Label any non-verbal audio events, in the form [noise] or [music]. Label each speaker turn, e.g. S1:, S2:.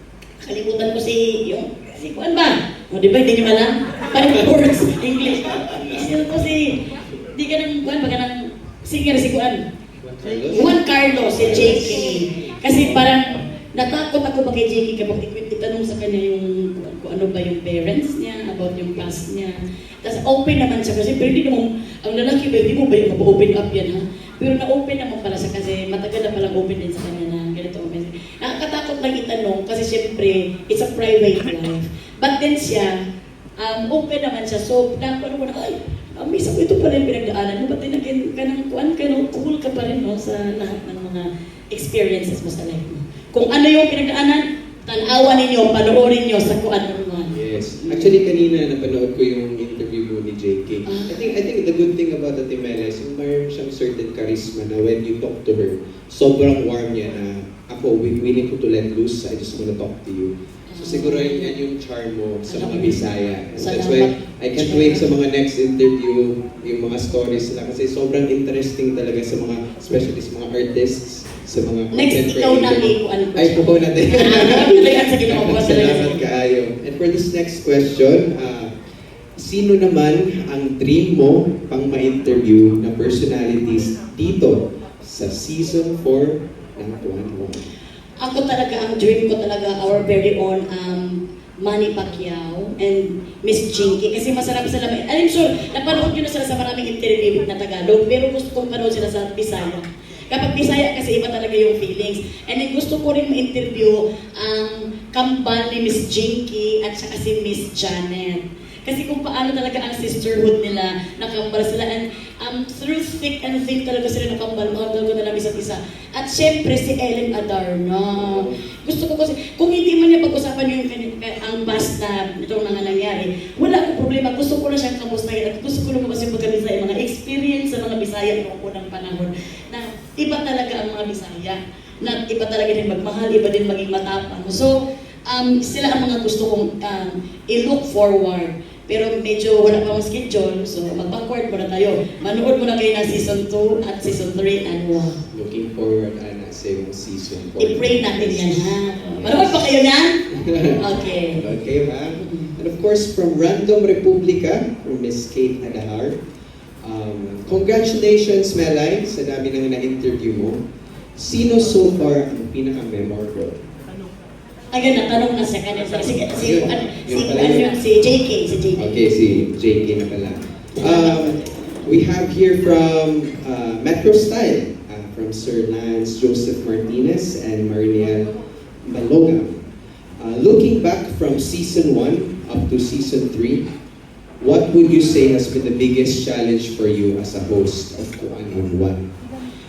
S1: Kalimutan ko si, yung, si Kuan ba? O, di ba, hindi nyo alam? Parang words, English. Sino ko si, di ka nang, Kuan, baga nang, singer si Kuan. Juan Carlos, si JK. Kasi parang natakot ako ba kay JK kapag itanong sa kanya yung kung ano ba yung parents niya, about yung past niya. Tapos open naman siya kasi pero hindi naman, ang lalaki ba, hindi mo ba yung open up yan ha? Pero na-open naman pala siya kasi matagal na palang open din sa kanya na ganito. ganito. Nakakatakot lang itanong kasi syempre, it's a private life. But then siya, um, open naman siya. So, na, ano ko na, ay, Ami, sa ito pala yung pinagdaanan mo, ba't din naging ka ng kuan ka, cool ka pa rin no? sa lahat ng mga experiences mo sa life mo. Kung ano yung pinagdaanan, tanawan ninyo, panoorin nyo sa kuan naman.
S2: Yes. Actually, kanina napanood ko yung interview mo ni JK.
S1: Ah.
S2: I think I think the good thing about Mela is yung mayroon siyang certain charisma na when you talk to her, sobrang warm niya na ako, wi- willing ko to let loose, I just wanna talk to you. So siguro yun yan yung charm mo sa mga Bisaya. And that's why I can't wait sa mga next interview, yung mga stories nila kasi sobrang interesting talaga sa mga, especially sa mga artists, sa mga
S1: Next,
S2: content
S1: ikaw na
S2: creator.
S1: may kuan ko.
S2: Ay, po natin.
S1: Ah, talaga sa Ginoo ko, talaga.
S2: Salamat kaayo. And for this next question, ah, sino naman ang dream mo pang ma-interview na personalities dito sa season 4 ng Tuan Mo?
S1: Ako talaga, ang dream ko talaga, our very own um, Manny Pacquiao and Miss Jinky. Kasi masarap sila. may- Alam sure, napanood nyo na sila sa maraming interview na Tagalog, pero gusto kong panood sila sa Bisaya. Kapag Bisaya kasi iba talaga yung feelings. And then gusto ko rin ma-interview ang kambal ni Miss Jinky at saka si Miss Janet. Kasi kung paano talaga ang sisterhood nila, nakambal sila. And um, through thick and thin talaga sila nakambal. Mahal talaga nila isa't isa. At syempre si Ellen Adarna. Gusto ko kasi, kung hindi man niya pag-usapan yung eh, ang basta itong mga nangyari, wala akong problema. Gusto ko na siyang kamustahin at gusto ko lumabas yung pagka-Bisaya, mga experience sa mga Bisaya noong unang panahon na iba talaga ang mga Bisaya. Na iba talaga din magmahal, iba din maging matapang. So, um, sila ang mga gusto kong um, i-look forward. Pero medyo wala pa akong schedule, so mag-backward muna tayo. Manood muna kayo ng season 2 at season 3 and wow.
S2: Looking forward Ana, sa yung season 4.
S1: I-pray natin yan ha. Manood pa kayo niyan? [laughs] Okay.
S2: Okay, ma'am. And of course, from Random Republica, from Miss Kate Adahar. Um, congratulations, Melay, sa dami nang na-interview mo. Sino so far ang pinaka-memorable?
S1: Ayun, natanong na sa kanya. Si, si, si,
S2: Yun,
S1: ano, si,
S2: yun pala
S1: ano
S2: yun.
S1: yun, si JK, si JK.
S2: Okay, si JK na pala. Um, we have here from uh, Metro Style, uh, from Sir Lance Joseph Martinez and Mariniel Maloga. Uh, looking back from season 1 up to season 3, what would you say has been the biggest challenge for you as a host of Kuan on One?